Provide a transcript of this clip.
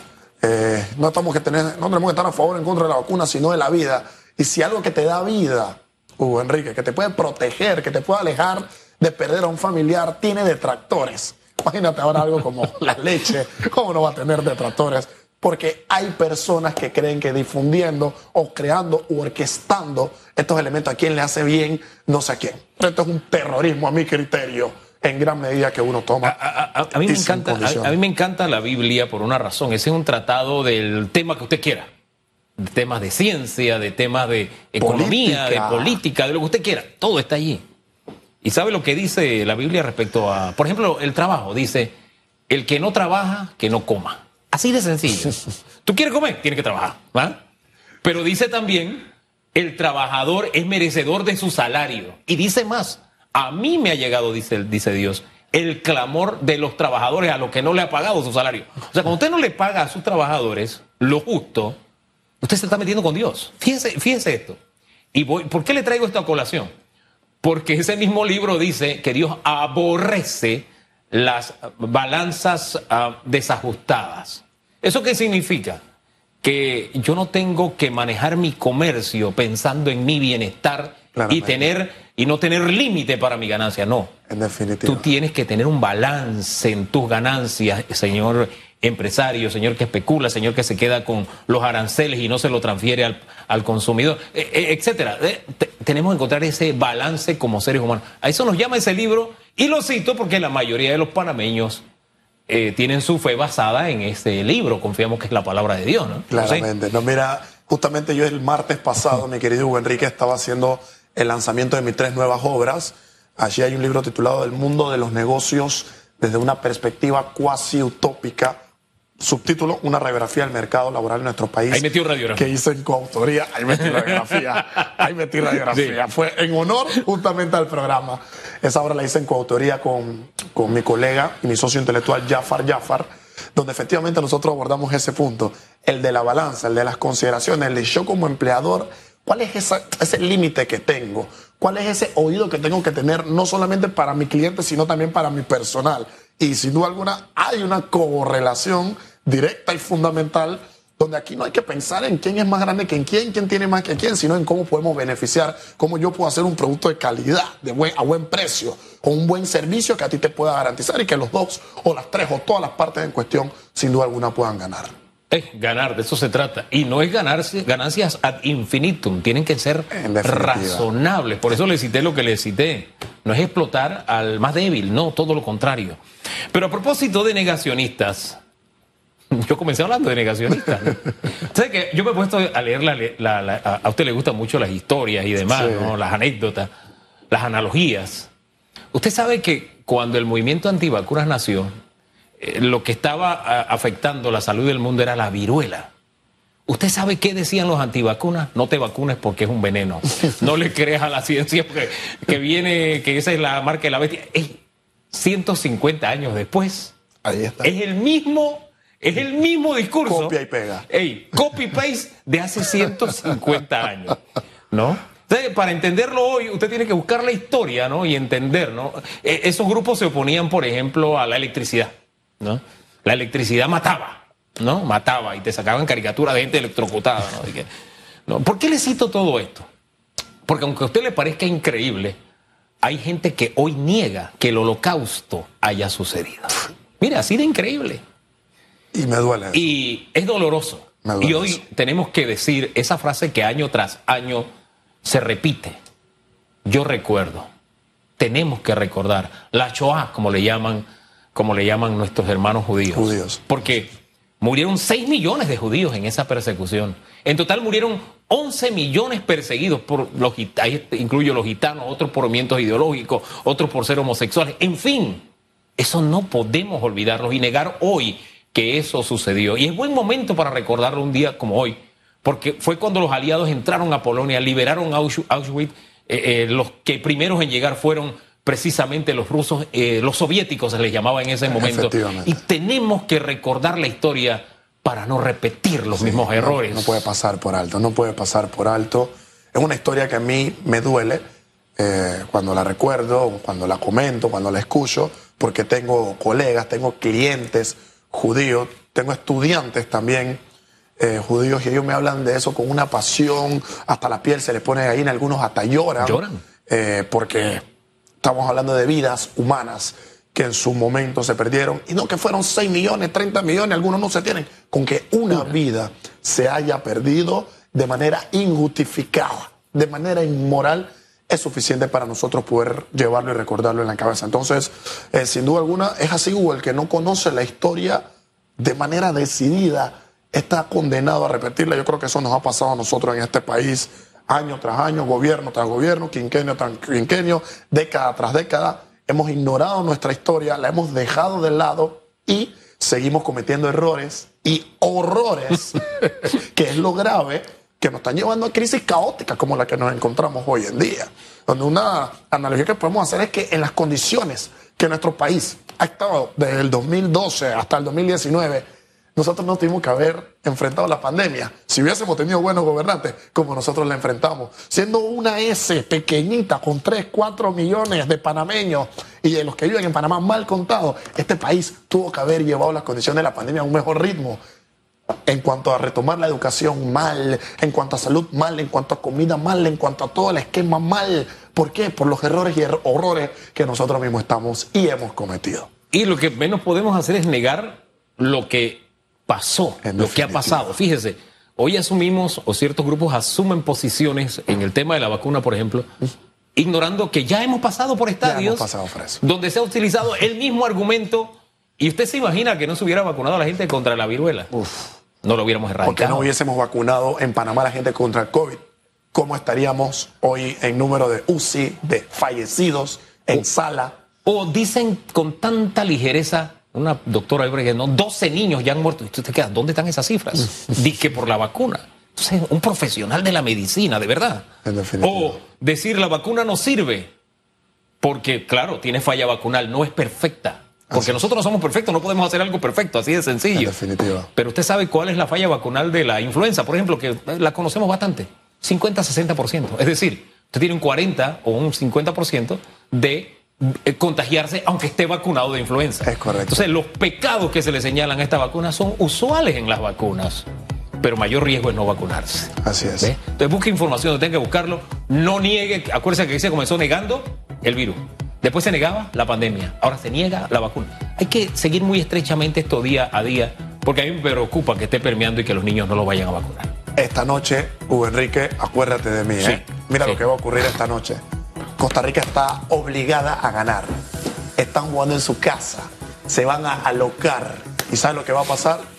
eh, no, estamos que tener, no tenemos que estar a favor o en contra de la vacuna, sino de la vida. Y si algo que te da vida, Hugo Enrique, que te puede proteger, que te puede alejar de perder a un familiar, tiene detractores Imagínate ahora algo como la leche, ¿cómo no va a tener detractores? Porque hay personas que creen que difundiendo o creando o orquestando estos elementos a quien le hace bien, no sé a quién. esto es un terrorismo a mi criterio en gran medida que uno toma. A, mí me encanta, a, mí me encanta la Biblia por una razón. Ese es un tratado del tema que usted quiera. De temas de ciencia, de temas de economía, de política, de lo que usted quiera. Todo está allí. ¿Y sabe lo que dice la Biblia respecto a, por ejemplo, el trabajo? Dice, el que no trabaja, que no coma. Así de sencillo. Tú quieres comer, tienes que trabajar. ¿va? Pero dice también, el trabajador es merecedor de su salario. Y dice más, a mí me ha llegado, dice, dice Dios, el clamor de los trabajadores a los que no le ha pagado su salario. O sea, cuando usted no le paga a sus trabajadores lo justo, usted se está metiendo con Dios. Fíjese, fíjese esto. Y voy, ¿Por qué le traigo esta colación? Porque ese mismo libro dice que Dios aborrece las balanzas ah, desajustadas. ¿Eso qué significa? Que yo no tengo que manejar mi comercio pensando en mi bienestar y tener y no tener límite para mi ganancia, no. En definitiva. Tú tienes que tener un balance en tus ganancias, señor empresario, señor que especula, señor que se queda con los aranceles y no se lo transfiere al, consumidor, eh, eh, etcétera. Eh, tenemos que encontrar ese balance como seres humanos. A eso nos llama ese libro y lo cito porque la mayoría de los panameños tienen su fe basada en ese libro. Confiamos que es la palabra de Dios, ¿no? Claramente. No, mira, Justamente yo el martes pasado, mi querido Hugo Enrique, estaba haciendo el lanzamiento de mis tres nuevas obras. Allí hay un libro titulado El mundo de los negocios desde una perspectiva cuasi utópica. Subtítulo, una radiografía del mercado laboral en nuestro país. Ahí metió radiografía. Que hice en coautoría. Ahí metí radiografía. Ahí metí radiografía. Fue en honor justamente al programa. Esa obra la hice en coautoría con, con mi colega y mi socio intelectual Jafar Jafar, donde efectivamente nosotros abordamos ese punto, el de la balanza, el de las consideraciones, el de yo como empleador, ¿cuál es esa, ese límite que tengo? ¿Cuál es ese oído que tengo que tener no solamente para mi cliente, sino también para mi personal? Y sin duda alguna hay una correlación directa y fundamental donde aquí no hay que pensar en quién es más grande que en quién, quién tiene más que quién, sino en cómo podemos beneficiar, cómo yo puedo hacer un producto de calidad, de buen, a buen precio, con un buen servicio que a ti te pueda garantizar y que los dos o las tres o todas las partes en cuestión, sin duda alguna, puedan ganar. Es ganar, de eso se trata. Y no es ganarse, ganancias ad infinitum, tienen que ser razonables. Por eso le cité lo que le cité. No es explotar al más débil, no, todo lo contrario. Pero a propósito de negacionistas, yo comencé hablando de negacionistas. ¿Sabe que Yo me he puesto a leer, la, a usted le gustan mucho las historias y demás, las anécdotas, las analogías. Usted sabe que cuando el movimiento antivacunas nació, eh, lo que estaba afectando la salud del mundo era la viruela. ¿Usted sabe qué decían los antivacunas? No te vacunes porque es un veneno. No le creas a la ciencia porque, que viene, que esa es la marca de la bestia. 150 años después. Ahí está. Es el mismo es el mismo discurso. Copia y pega. Ey, copy paste de hace 150 años. ¿No? Entonces, para entenderlo hoy, usted tiene que buscar la historia, ¿no? Y entender, ¿no? E, esos grupos se oponían, por ejemplo, a la electricidad, ¿no? La electricidad mataba, ¿no? Mataba y te sacaban caricaturas de gente electrocutada, ¿no? ¿Por qué le cito todo esto? Porque aunque a usted le parezca increíble, hay gente que hoy niega que el holocausto haya sucedido. Mira, así de increíble. Y me duele. Y es doloroso. y hoy tenemos que decir esa frase que año tras año se repite. Yo recuerdo. Tenemos que recordar la Shoah, como le llaman, como le llaman nuestros hermanos judíos. Judíos. Porque murieron 6 millones de judíos en esa persecución. En total murieron 11 millones perseguidos por los ahí incluyo los gitanos, otros por movimientos ideológicos, otros por ser homosexuales. En fin, eso no podemos olvidarlos y negar hoy que eso sucedió. Y es buen momento para recordarlo un día como hoy, porque fue cuando los aliados entraron a Polonia, liberaron Auschwitz, eh, eh, los que primeros en llegar fueron precisamente los rusos, eh, los soviéticos se les llamaba en ese momento. Y tenemos que recordar la historia para no repetir los mismos errores. No, puede pasar por alto, no puede pasar por alto. Es una historia que a mí me duele cuando la recuerdo, cuando la comento, cuando la escucho, porque tengo colegas, tengo clientes judíos, tengo estudiantes también eh, judíos y ellos me hablan de eso con una pasión, hasta la piel se les pone ahí, en algunos hasta lloran. Lloran. Eh, porque estamos hablando de vidas humanas que en su momento se perdieron, y no que fueron 6 millones, 30 millones, algunos no se tienen, con que una vida se haya perdido de manera injustificada, de manera inmoral, es suficiente para nosotros poder llevarlo y recordarlo en la cabeza. Entonces, eh, sin duda alguna, es así, Hugo, el que no conoce la historia de manera decidida está condenado a repetirla. Yo creo que eso nos ha pasado a nosotros en este país año tras año, gobierno tras gobierno, quinquenio tras quinquenio, década tras década. Hemos ignorado nuestra historia, la hemos dejado de lado y seguimos cometiendo errores y horrores, que es lo grave que nos están llevando a crisis caóticas como la que nos encontramos hoy en día. Donde una analogía que podemos hacer es que en las condiciones que nuestro país ha estado desde el 2012 hasta el 2019, nosotros no tuvimos que haber enfrentado la pandemia si hubiésemos tenido buenos gobernantes como nosotros la enfrentamos. Siendo una S pequeñita con 3, 4 millones de panameños y de los que viven en Panamá mal contados, este país tuvo que haber llevado las condiciones de la pandemia a un mejor ritmo en cuanto a retomar la educación mal, en cuanto a salud mal, en cuanto a comida mal, en cuanto a todo el esquema mal. ¿Por qué? Por los errores y er-, horrores que nosotros mismos estamos y hemos cometido. Y lo que menos podemos hacer es negar lo que pasó, lo que ha pasado. Fíjese, hoy asumimos, o ciertos grupos asumen posiciones en el tema de la vacuna, por ejemplo, ignorando que ya hemos pasado por estadios donde se ha utilizado el mismo argumento y usted se imagina que no se hubiera vacunado a la gente contra la viruela. no lo hubiéramos erradicado. Porque no hubiésemos vacunado en Panamá a la gente contra el COVID. ¿Cómo estaríamos hoy en número de UCI, de fallecidos, en sala? O dicen con tanta ligereza, una doctora que no, 12 niños ya han muerto. Y tú te quedas, ¿dónde están esas cifras? Dice que por la vacuna. Entonces, un profesional de la medicina, de verdad. En definitiva. O decir la vacuna no sirve. Porque, claro, tiene falla vacunal, no es perfecta. Porque Así. nosotros no somos perfectos, no podemos hacer algo perfecto, así de En sencillo. definitiva. Pero usted sabe cuál es la falla vacunal de la influenza, por ejemplo, que la conocemos bastante. 50-60%. Es decir, usted tiene un 40 o un 50% de eh, contagiarse aunque esté vacunado de influenza. Es correcto. Entonces, los pecados que se le señalan a esta vacuna son usuales en las vacunas, pero mayor riesgo es no vacunarse. Así es. ¿Ve? Entonces busque información tenga que buscarlo. No niegue, acuérdese que se comenzó negando el virus. Después se negaba la pandemia. Ahora se niega la vacuna. Hay que seguir muy estrechamente esto día a día, porque a mí me preocupa que esté permeando y que los niños no lo vayan a vacunar. Esta noche, Hugo Enrique, acuérdate de mí, ¿eh? Mira sí. lo que va a ocurrir esta noche. Costa Rica está obligada a ganar. Están jugando en su casa. Se van a alocar. ¿Y sabes lo que va a pasar?